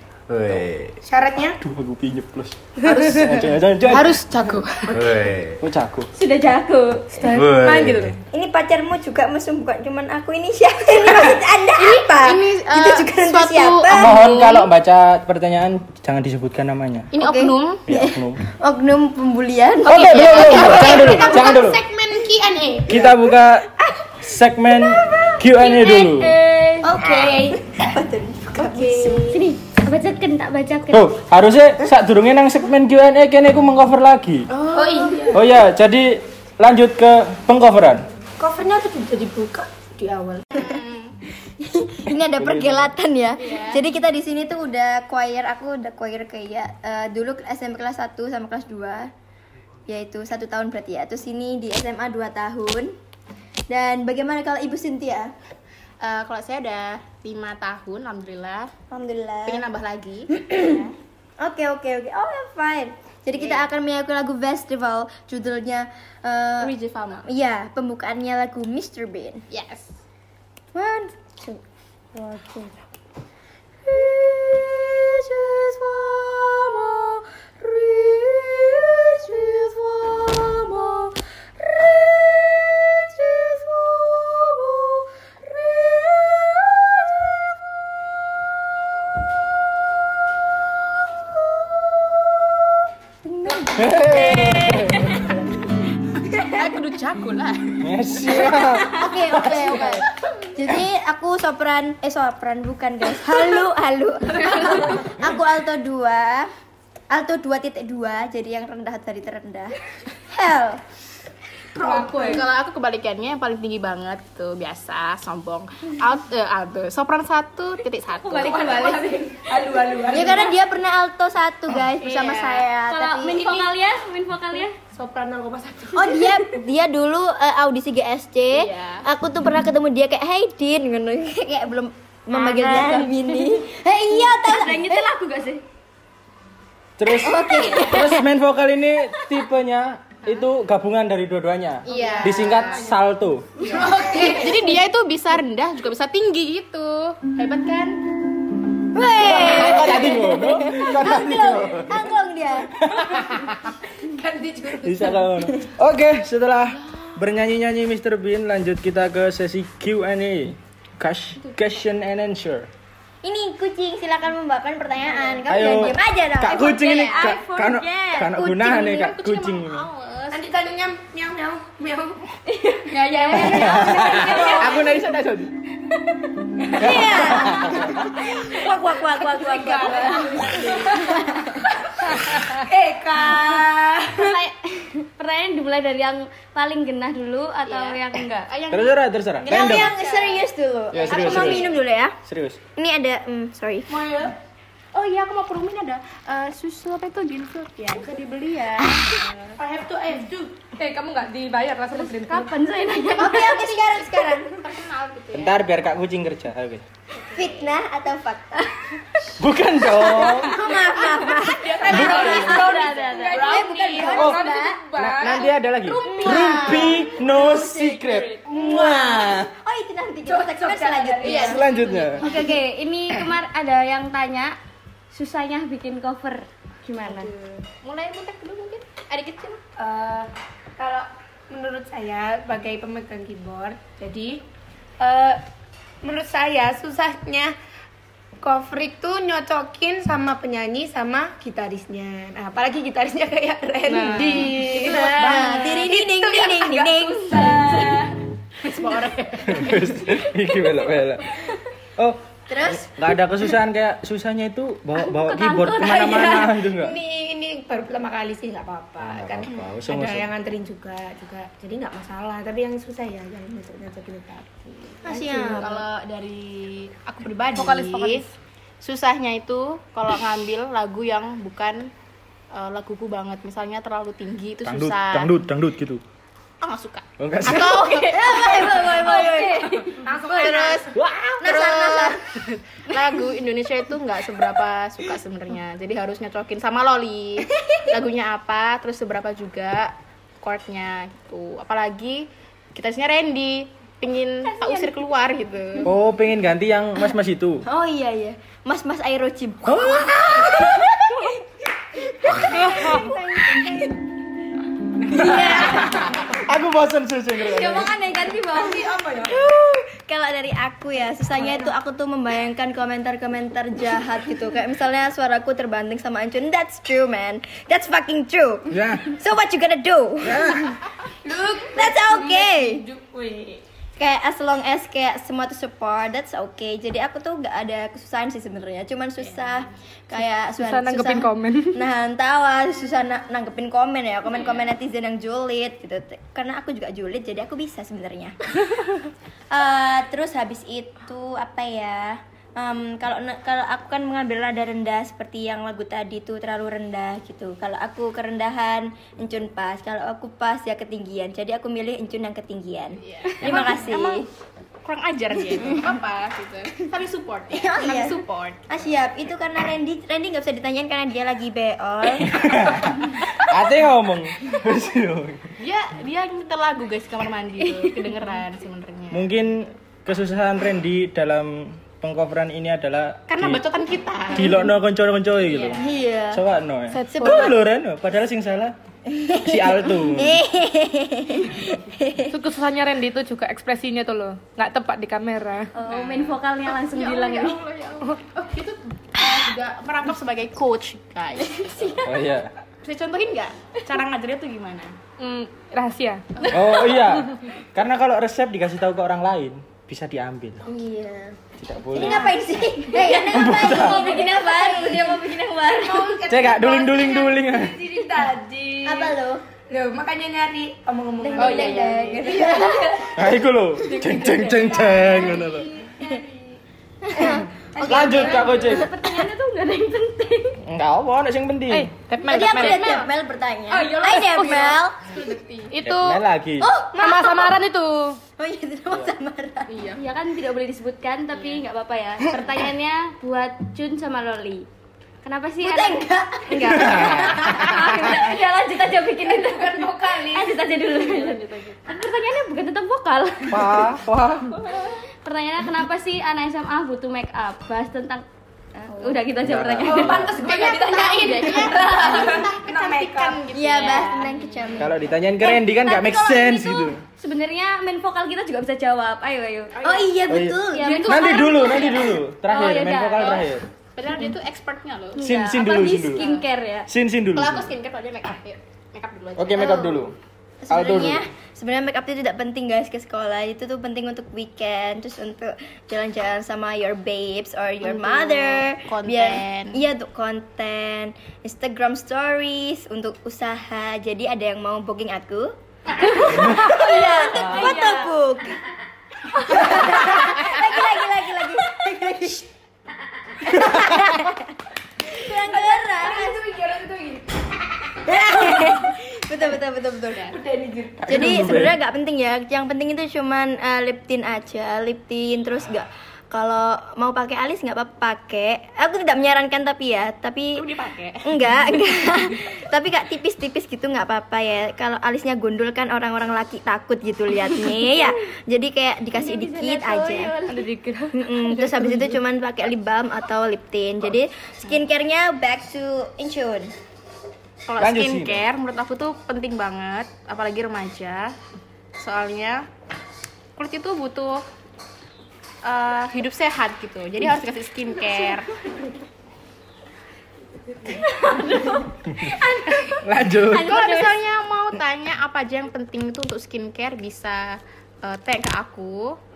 Wey. Syaratnya aduh aku pinjep plus. Harus jangan harus jago Wey. Oh jago. Sudah jago. Wey. Main gitu deh. ini pacarmu juga mesum bukan cuman aku ini siapa ini maksud anda apa ini, itu eh, juga nanti suatu- siapa Mohon kalau baca pertanyaan jangan disebutkan namanya. ini oknum Ya, oknum. oknum pembulian Oke, belum, belum, belum. Jangan dulu, kita jangan buka dulu. segmen Q&A Kita buka segmen Q&A dulu. oke Sini, tak bacakan, tak bacakan. Oh, harusnya saat durungnya nang segmen Q&A kene aku mengcover lagi. oh iya Oh ya, jadi lanjut ke pengcoveran. covernya tuh udah dibuka di awal ini ada pergelatan Iya. ya jadi kita di sini tuh udah choir aku udah choir kayak eh, dulu SMP kelas 1 sama kelas 2 yaitu satu tahun berarti ya terus ini di SMA 2 tahun dan bagaimana kalau ibu Cynthia Eh, kalau saya ada lima tahun alhamdulillah Alhamdulillah pengen nambah lagi Oke oke oke. Oh fine. Jadi kita akan menyanyikan lagu festival judulnya eh, Luigi Fama Iya, pembukaannya lagu Mr. Bean. yes One, two, one, two. Riches mama, riches mama, riches mama, riches aku udah jago lah Yes, siap. Oke oke oke. Jadi aku sopran eh sopran bukan guys. Halo halo. Aku alto 2. Alto 2.2 jadi yang rendah dari terendah. Hell. kalau aku kebalikannya yang paling tinggi banget tuh biasa sombong out eh, alto sopran satu titik satu Ya karena dia pernah alto 1 guys bersama Iya. saya. Kalau Tapi main vokal ya, main vokal ya. oh dia dia dulu eh, audisi GSC. Iya. Aku tuh pernah ketemu dia kayak Hey Din ngono kayak belum memanggil dia kami ini. Eh iya tahu. Nah, nyetel lagu gak sih? Terus terus main vokal ini tipenya itu gabungan dari dua-duanya. Iya. Disingkat salto. Eh, jadi dia itu bisa rendah juga bisa tinggi gitu hebat kan Tadi ngono, tadi ngono. Angklung dia. Bisa kalau ngono. Oke, setelah bernyanyi-nyanyi Mr. Bean, lanjut kita ke sesi Q&A. Cash- Question and answer. Ini kucing silakan membawakan pertanyaan. Kamu jangan Ayo, diam aja dong. kak I kucing forget, ini, I kak, kak, no- forget. kak, no gunaan nih kak kucing ini. nanti tanya miau miau miau Aku nggak bisa tadi. Iya. Kuak kuak kuak kuak kuak. kuak. Pertanya- Pertanyaan dimulai dari yang paling genah dulu atau yang enggak? Terserah, terserah. Yang Random. yang serius dulu. Ya, serius, Aku mau serius. minum dulu ya. Serius. Ini ada, hmm, sorry. oh iya aku mau perumin ada eh, susu apa itu green food ya bisa dibeli ya I have to, I have to. Eh, kamu nggak dibayar lah sama Green Food. Kapan saya nanya? Oke oke sekarang sekarang Bentar biar Kak Kucing kerja. Ayo. guys. fitnah atau fakta? Bukan dong. Oh, maaf maaf maaf. Eh, bukan Oh, brownies mbak. Na- nanti ada lagi. Rumpi no secret. Wah. Oh itu nanti kita tekan selanjutnya. Selanjutnya. Oke oke, ini kemar ada yang tanya susahnya bikin cover gimana? mulai mutek dulu mungkin ada kecil Eh, kalau menurut saya sebagai pemegang keyboard jadi eh, menurut saya susahnya cover itu nyocokin sama penyanyi sama gitarisnya nah, apalagi gitarisnya kayak Randy Nah, ding ding ding ding ding ding. Terus, Iki belok-belok. Oh, Terus nggak ada kesusahan kayak susahnya itu bawa bawa keyboard kemana-mana itu enggak. ini ini baru pertama kali sih nggak apa-apa nggak kan apa-apa. ada Usah- usah. yang nganterin juga juga jadi nggak masalah tapi yang susah ya yang nyocok nyocokin kaki siap. kalau dari aku pribadi susahnya itu kalau ngambil lagu yang bukan eh, laguku banget misalnya terlalu tinggi itu Dangdut, susah dangdut, dangdut gitu. Ah, nggak suka Oh, enggak sih. atau Woi woi woi woi. terus Nah, terus lagu Indonesia itu nggak seberapa suka sebenarnya jadi harus nyocokin sama Loli lagunya apa terus seberapa juga chordnya gitu apalagi gitarisnya Randy pingin tak usir keluar gitu Oh, pengen ganti yang mas-mas itu. Oh iya iya. Mas Mas Aerojim. Aku bosan susu ngerti. Coba kan yang ganti bawah Kalau dari aku ya, susahnya itu aku tuh membayangkan komentar-komentar jahat gitu. Kayak misalnya suaraku terbanting sama Ancun. That's true, man. That's fucking true. Ya. So what you gonna do? That's okay. Kayak as long as kayak semua tuh support, that's okay. Jadi aku tuh gak ada kesusahan sih sebenarnya. Cuman susah kayak susah, nanggepin komen. Nahan tawa, susah na- nanggepin komen ya, komen-komen netizen yang julid gitu. T- Karena aku juga julid, jadi aku bisa sebenarnya. Eh, terus habis itu apa ya? Em, kalau ne- kalau aku kan mengambil nada rendah seperti yang lagu tadi itu terlalu rendah gitu. Kalau aku kerendahan, encun pas. Kalau aku pas ya ketinggian. Jadi aku milih encun yang ketinggian. Terima kasih. kurang ajar dia itu apa gitu tapi support ya Oh, iya. Kami support Ah siap, itu karena Randy Randy nggak bisa ditanyain karena dia lagi beol. Ate ngomong. dia dia nyetel lagu guys di kamar mandi tuh, kedengeran sebenarnya Mungkin kesusahan Randy dalam pengcoveran ini adalah karena di- bacotan kita dilokno konco-konco gitu. Iya. Coba no. ya. Set Kok lho Reno, padahal sing salah si Altu. Itu kesusahannya Randy itu juga ekspresinya tuh loh, nggak tepat di kamera. Oh, main vokalnya langsung bilang ini. itu eh, juga merampok sebagai coach guys Oh iya. bisa contohin nggak cara ngajarnya tuh gimana Hmm, rahasia. Oh iya. Karena kalau resep dikasih tahu ke orang lain bisa diambil. Iya. Tidak Ini boleh. ngapain sih? Eh, ini ngapain? Dia mau bikin yang baru, dia mau bikin yang baru. Cek Kak, duling-duling-duling. Iya. Jadi kan tadi Apa lo? Loh, makanya nyari omong-omong Oh iya iya. Nah, iku lho. Ceng ceng ceng Iya, ceng ngono lho. Lanjut Kak Kucing. Pertanyaannya tuh nggak ada yang penting. Enggak apa, nek sing penting. Eh, tap mel, Tadi tap aku mel. lihat Debmel bertanya. Hai Debmel. Itu Nah, lagi. Oh. nama samaran itu. Oh iya, itu nama samaran. Ya kan tidak boleh disebutkan tapi nggak apa-apa ya. Pertanyaannya buat Jun sama Loli. Kenapa sih? Kita ada- enggak. Enggak. Udah, udah, lanjut aja bikin itu. Bukan vokalis Eh, Lanjut aja dulu. Pertanyaannya bukan tentang vokal. Wah, wah. Pertanyaannya kenapa sih anak SMA butuh make up? Bahas tentang Eh, udah kita aja Oh, pertanyaan. pantas gue gak ditanyain Kena makeup Iya, bahas tentang kecamin. Kalau ditanyain ke Randy kan enggak Eh, Tapi make kalau sense ini tuh gitu. Sebenarnya main vokal kita juga bisa jawab. Ayo ayo. Oh iya Oh, iya. betul. Ya, main Nanti vokal- dulu, nanti dulu. Oh, Terakhir, main iya, udah. vokal terakhir. padahal dia tuh expertnya loh kan? Sin sin Apa dulu, nih sin dulu. skincare ya? Sin sin dulu. kalau sin. aku skincare kalau dia make up yuk make up dulu aja Oke, make up dulu. Aldo dulu. sebenarnya sebenarnya make up itu tidak penting guys ke sekolah itu tuh penting untuk weekend terus untuk jalan-jalan sama your babes or your mother konten. iya untuk konten Instagram stories untuk usaha jadi ada yang mau booking aku oh iya untuk foto book lagi lagi lagi lagi lagi kurang gerak itu mikir itu gini betul betul betul betul udah nih Jun jadi sebenarnya nggak penting ya yang penting itu cuman eh, lip tint aja lip tint terus nggak kalau mau pakai alis nggak apa-apa pakai aku tidak menyarankan tapi ya tapi dipakai enggak enggak tapi kak tipis-tipis gitu nggak apa-apa ya kalau alisnya gondol kan orang-orang laki takut gitu liatnya ya jadi kayak dikasih dikit aja Ada digerak. Mm-mm. terus habis itu cuman pakai lip balm atau lip tint jadi skincare-nya back to Incheon Kalau Lanjut, skincare menurut aku tuh penting banget, apalagi remaja. Soalnya kulit itu butuh eh, hidup sehat gitu. Jadi harus dikasih skincare. Lanjut. Kalau misalnya mau tanya apa aja yang penting itu untuk skincare bisa eh, tag ke aku.